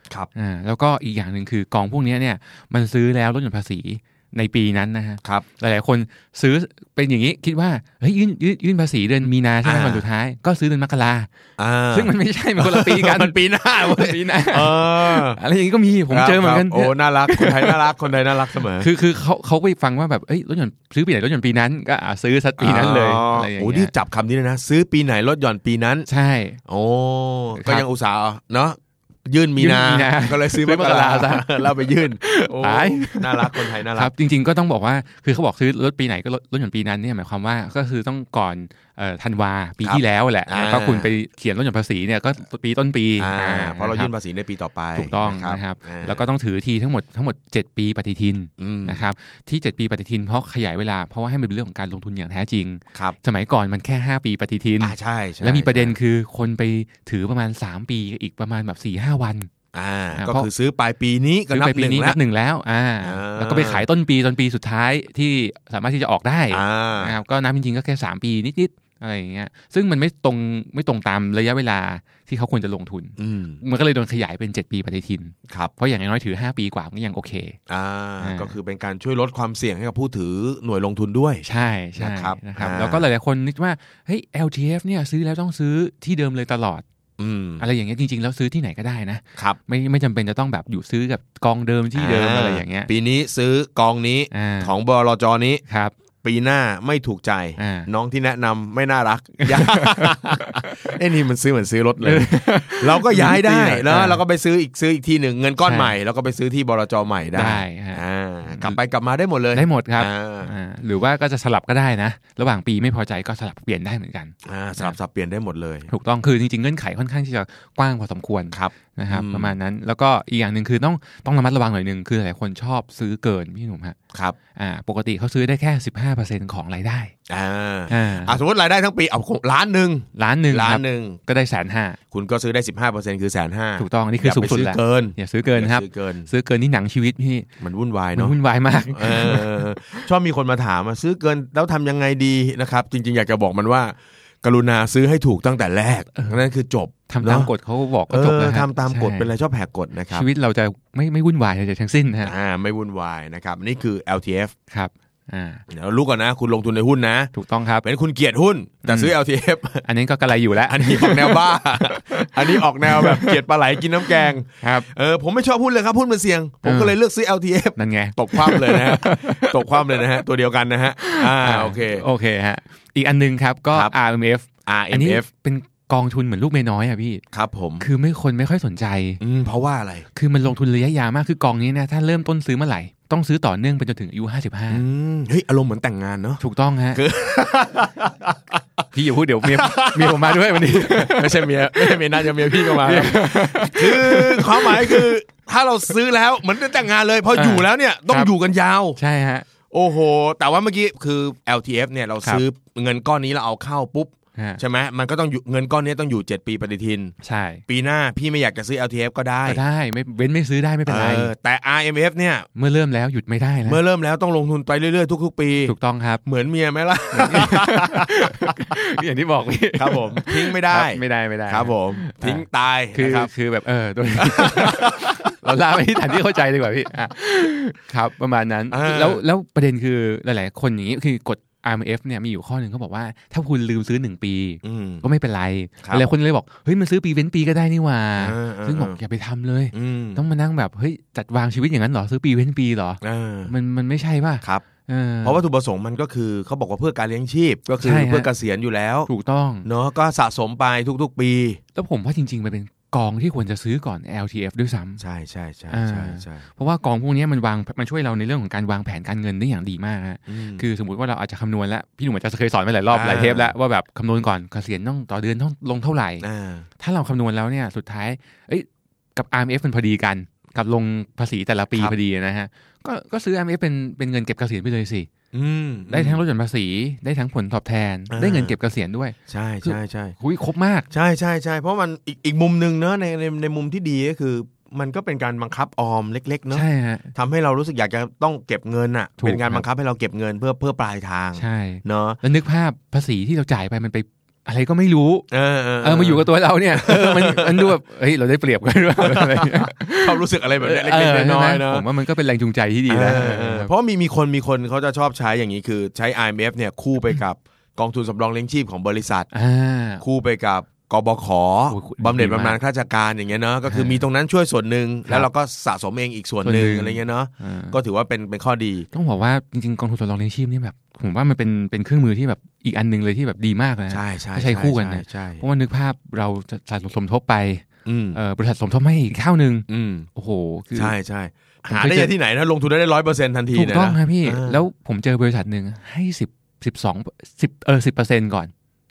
ครับ อ่าแล้วก็อีกอย่างหนึ่งคือกองพวกเนี้ยเนี่ยมันซื้อแล้วลดหย่อนภาษีในปีนั้นนะฮะ ครับ หลายๆคนซื้อเป็นอย่างนี้คิดว่าเฮ้ยยื่นยื่นยื่นภาษีเดือนมีนาใช่ไหม อ่า วันสุดท้ายก็ซื้อเดือนมกรา อ่า ซึ่งมันไม่ใช่มันคนละปีกัน มันปีหน้าเว้ย ปีหนา เออ อะไรอย่างนี้ก็มีผมเจอเหมือนกัน ครับโอ้น่ารักคนไทยน่ารักคนไทยน่ารักเสมอ คือคือเขาเขาไปฟังว่าแบบเอ้ยรถยนต์ซื้อปีไหนรถยนต์ปีนั้นก็อ่ะซื้อสักปีนั้นเลยอะไรอย่าง โอ้นี่ เงี้ย จับคำนี้เลยนะ ซื้อปีไหนลดหย่อนปีนั้น ใช่ โอ้ ครั ก็ บ ยังอุตส่าห์เนาะยื่นมีนา ยื่นมีนา ก็เลยซื้อ ซื้ ม อก มก รา รา ซะ ซะ เราไปยื่นโอ้ ตาย น่ารักคนไทยน่า ค รั รั ก บจริง ๆก็ต้องบอกว่าคือเขาบอกซื้อรถปีไหนก็รถรถยนต์ปีนั้นเนี่ยหมายความว่าก็คือต้องก่อนเอ่อธันวาปี ครับ ที่แล้วแหละ อ่า แล้วก็คุณไปเขียนรถยนต์ภาษีเนี่ยก็ปีต้นปี อ่า อ่ เพราะเรา คบ ยื่นภาษีในปีต่อไป ถูกต้องนะครับ อ่า แล้วก็ต้องถือทีทั้งหมดทั้งหมด 7 ปีปฏิทิน อืม นะครับที่ 7 ปีปฏิทินเพราะขยายเวลาเพราะว่าให้มันเป็นเรื่องของการลงทุนอย่างแท้จริง ครับ สมัยก่อนมันแค่ 5 ปีปฏิทิน อ่าใช่ใช่ และมีประเด็นคือคนไปถือประมาณ 3 ปีอีกประมาณแบบ4ี่ห้าวัน อ่า อ่า ก็ เพราะ คือซื้อปลายปีนี้ก็ ซื้อ นับ ไป ห ปี นึ่ง นี้ แล้ นั ว บหนึ่งแล้วอ่า อ่า แล้วก็ไปขายต้นปีจนปีสุดท้ายที่สามารถที่จะออกได้ อ่า นะครับก็นับจริงๆก็แค่ 3 ปีนิดๆอะไรอย่างเงี้ยซึ่งมันไม่ตรงไม่ตรงตามระยะเวลาที่เขาควรจะลงทุน อืม มันก็เลยโดนขยายเป็น 7 ปีปฏิทิน ครับ เพราะอย่างน้อยๆถือ 5 ปีกว่ามันก็ยังโอเค อ่า อ่า ก็คือเป็นการช่วยลดความเสี่ยงให้กับผู้ถือหน่วยลงทุนด้วย ใช่ใช่ นะ นะ ค ค รั รั บบ อ่า แล้วก็หลายๆคนนึกว่าเฮ้ย LTF เนี่ยซื้อแล้วต้องซื้อที่เดิมเลยตลอด อืม อะไรอย่างเงี้ยจริงๆแล้วซื้อที่ไหนก็ได้นะ ครับ ไม่ไม่จำเป็นจะต้องแบบอยู่ซื้อกับกองเดิมที่เดิมอะไรอย่างเงี้ย ปีนี้ซื้อกองนี้ า ของบลจนี้ ครับ ปีหน้าไม่ถูกใจ อ่า น้องที่แนะนำไม่น่า รักย้ายไอ้นี่มันซื้อเหมือนซื้อรถเลย เราก็ย้ายได้แล้วเราก็ไปซื้ออีกซื้ออีกทีหนึ่งเงินก้อนใหม่แล้วก็ไปซื้อที่บลจใหม่ได้ ได้ฮะ อ่ากลับไปกลับมาได้หมดเลย ได้หมดครับ อ่า อ่าหรือว่าก็จะสลับก็ได้นะ ระหว่างปีไม่พอใจก็สลับเปลี่ยนได้เหมือนกัน อ่าสลับสับเปลี่ยนได้หมดเลย ถูกต้องคือจริงๆเงื่อนไขค่อนข้างที่จะกว้างพอสมควร ครับ นะครับ อืม ประมาณนั้นแล้วก็อีกอย่างหนึ่งคือต้องต้องระมัดระวังหน่อยหนึ่งคือหลายคนชอบซื้อเกินพี่หนุ่มฮะ ครับ อ่าปกติเขาซื้อได้แค่ 15%ของรายได้ อ่า อ่า อ่ะสมมติรายได้ทั้งปีเอาล้านหนึ่ง ล้านหนึ่ง ล้า คน รับ หนึ่ง ก็ได้แสนห้า คุณก็ซื้อได้สิบห้าเปอร์เซ็นคือแสนห้า ถูกต้องนี่คือสูงสุดแล้ว เกิน อย่าซื้อเกินครับ อย่าซื้อเกิน ซื้อเกินนี่หนังชีวิตพี่ มันวุ่นวาย มัน เนาะ วุ่นวายมาก เออชอบมีคนมาถามว่าซื้อเกินแล้วทำยังไงดีนะครับ จริง ๆ อยากจะบอกมันว่า กรุณาซื้อให้ถูกตั้งแต่แรกนั่นคือจบ ทำตาม เนอะ กฎเขาบอกก็จบเอแล้วอ ครับ ทำตามกฎเป็นอะไร ใช่ ชอบแหกกฎนะครับ ชีวิตเราจะไม่ไม่วุ่นวายอะไรทั้งสิ้นนะฮะ อ่าไม่วุ่นวายนะครับ นี่คือ LTF ครับอ่า เดี๋ยวรู้ก่อนนะ คุณลงทุนในหุ้นนะ ถูกต้องครับ เป็นคุณเกลียรติหุ้น แต่ซื้ออ LTF อันนี้ก็กระไรอยู่แล้ว อันนี้ออกแนวบ้า อันนี้ออกแนวแบบเกลียดปลาไหลกินน้ำแกง ครับ เออผมไม่ชอบหุ้นเลยครับหุ้นมันเสี่ยง ผมก็เลยเลือกซื้อ LTF นั่นไง ตกคว่ำเลยนะฮะตกคว่ำเลยนะฮะตัวเดียวกันนะฮะอ่าโอเค โอเคฮะ อีกอันหนึงครับก็ ครับ RMF อันนี้ RMF เป็นกองทุนเหมือนลูกเมยน้อยอ่ะพี่ ครับผม คือไม่คนไม่ค่อยสนใจ อืมเพราะว่าอะไร คือมันลงทุนระยะยาวมากคือกองนี้นะถ้าเริ่มต้นซื้อเมื่อไหร่ ต้องซื้อต่อเนื่องไปจนถึงอายุ อืมเฮ้ยอารมณ์เหมือนแต่งงานเนาะ 55 ถูกต้องฮะ คือ พี่อย่าพูดเดี๋ยวเมียเมียผมมาด้วยวันนี้ ไม่ใช่เมียไม่ใช่เมียน่าจะเมียพี่ก็มาคือความหมายคือ ถ้าเราซื้อแล้วเหมือนได้แต่งงานเลยพอ เออ อ อ ยู่แล้วเนี่ยต้องอยู่กันยาว ใช่ฮะ โอ้โห แต่ว่าเมื่อกี้คือ LTF เนี่ยเรา ครับ ซื้อเงินก้อนนี้เราเอาเข้าปุ๊บ ฮะ ใช่ไหมมันก็ต้องอยู่เงินก้อนนี้ต้องอยู่ 7 ปีปฏิทิน ใช่ ปีหน้าพี่ไม่อยากจะซื้อ LTF ก็ได้ ก็ได้ไม่เว้นไม่ซื้อได้ไม่เป็นไร เออแต่ RMF เนี่ย เมื่อเริ่มแล้วหยุดไม่ได้แล้ว เมื่อเริ่มแล้วต้องลงทุนไปเรื่อยๆทุก ๆ ปี ถูกต้องครับ เหมือนเมียไหมล่ะ อย่างที่บอกพี่ ครับผมทิ้งไม่ได้ ครับไม่ได้ไม่ได้ ครับผมทิ้งตาย คือ นะครับ คือแบบเออตัว เราลากไปที่ฐานที่เข้าใจดีกว่าพี่อ่ะครับประมาณนั้น อ่า แล้วแล้วประเด็นคือหลาย ๆ คนอย่างนี้คือกฎ RMF เนี่ยมีอยู่ข้อหนึ่งเขาบอกว่า ถ้าคุณลืมซื้อหนึ่งปี อืม ก็ไม่เป็นไร ครับ หลายคนเลยบอกเฮ้ยมันซื้อปีเว้นปีก็ได้นี่หว่า เออเออ ซึ่งบอกอย่าไปทำเลย อืม ต้องมานั่งแบบเฮ้ยจัดวางชีวิตอย่างนั้นเหรอซื้อปีเว้นปีเหรอ เออ มันมันไม่ใช่ป่ะ ครับ ออ เพราะวัตถุประสงค์มันก็คือเขาบอกว่าเพื่อการเลี้ยงชีพก็คือ ใช่ฮะ เพื่อเกษียณอยู่แล้ว ถูกต้อง เนาะก็สะสมไปทุกๆ ปี แล้วผมว่าจริง ๆ มันเป็นกองที่ควรจะซื้อก่อน LTF ด้วยซ้ำ ใช่ใช่ใช่ อ่า ใช่ใช่ เพราะว่ากองพวกเนี้ยมันวางมันช่วยเราในเรื่องของการวางแผนการเงินได้อย่างดีมากฮะ ม คือสมมติว่าเราอาจจะคำนวณแล้ว พี่หนุ่มอาจจะเคยสอนไปหลายรอบ อ่า หลายเทปแล้วว่าแบบคำนวณก่อนเกษียณต้องต่อเดือนต้องลงเท่าไหร่ อ่า ถ้าเราคำนวณแล้วเนี่ยสุดท้ายเอ้ยกับ RMF มันพอดีกัน กับลงภาษีแต่ละปีพอดีนะฮะก็ก็ซื้อ RMF เป็นเป็นเงินเก็บเกษียณไปเลยสิ อืม ได้ทั้งลดหย่อนภาษีได้ทั้งผลตอบแทน อ่า ได้เงินเก็บเกษียณด้วย ใช่ใช่ใช่ หุยครบมาก ใช่ใช่ใช่เพราะมันอีกอีกมุมหนึ่งเนาะในในในมุมที่ดีก็คือ มันก็เป็นการบังคับออมเล็ก ๆ เนาะ ใช่ฮะ ทำให้เรารู้สึกอยากจะต้องเก็บเงินอ่ะ ถูก เป็นการ ครับ บังคับให้เราเก็บเงินเพื่อเพื่อปลายทาง ใช่ เนาะ แล้วนึกภาพภาษีที่เราจ่ายไปมันไปอะไรก็ไม่รู้ เออเออ เออมาอยู่กับตัวเราเนี่ยเออมันมันดูแบบเฮ้ยเราได้เปรียบกันหรือ เปล่าอะไรอย่างเงี้ย ชอบรู้สึกอะไรแบบเนี้ยเล็กๆน้อยๆเนอะ ผมว่ามันก็เป็นแรงจูงใจที่ดีนะ เออเออเพราะมีมีคนมีคนเขาจะชอบใช้อย่างนี้คือใช้ IMF เนี่ยคู่ไปกับ กองทุนสำรองเลี้ยงชีพของบริษัท อ่า คู่ไปกับกบข โอ้ย บำเหน็จบำนาญข้าราชการอย่างเงี้ยเนาะก็คือมีตรงนั้นช่วยส่วนหนึ่งแล้วเราก็สะสมเองอีกส่วนหนึ่ง ส่วนหนึ่ง อะไรเงี้ยเนาะ อ่า ก็ถือว่าเป็นเป็นข้อดี ต้องบอกว่าจริงๆกองทุนสำรองเลี้ยงชีพเนี่ยแบบผมว่ามันเป็นเป็นเครื่องมือที่แบบอีกอันหนึ่งเลยที่แบบดีมากนะ ใช่ใช่ ใช้คู่กันนะ ใช่ เพ ใช่ ราะว่านึกภาพเราจะสะสมทบไป อืม เอ่อบริษัทสมทบให้อีกเท่าหนึ่ง อืม โอ้โหคือ ใช่ใช่ ผม หา เคย ได้ เจอ ที่ไหนนะลงทุนได้ร้อยเปอร์เซ็นต์ทันที ถูก เลย ต้อง นะ ครับพี่ เออ แล้วผมเจอบริษัทหนึ่งให้สิบสิบสองสิบเออสิบเปอร์เซ็นต์ก่อน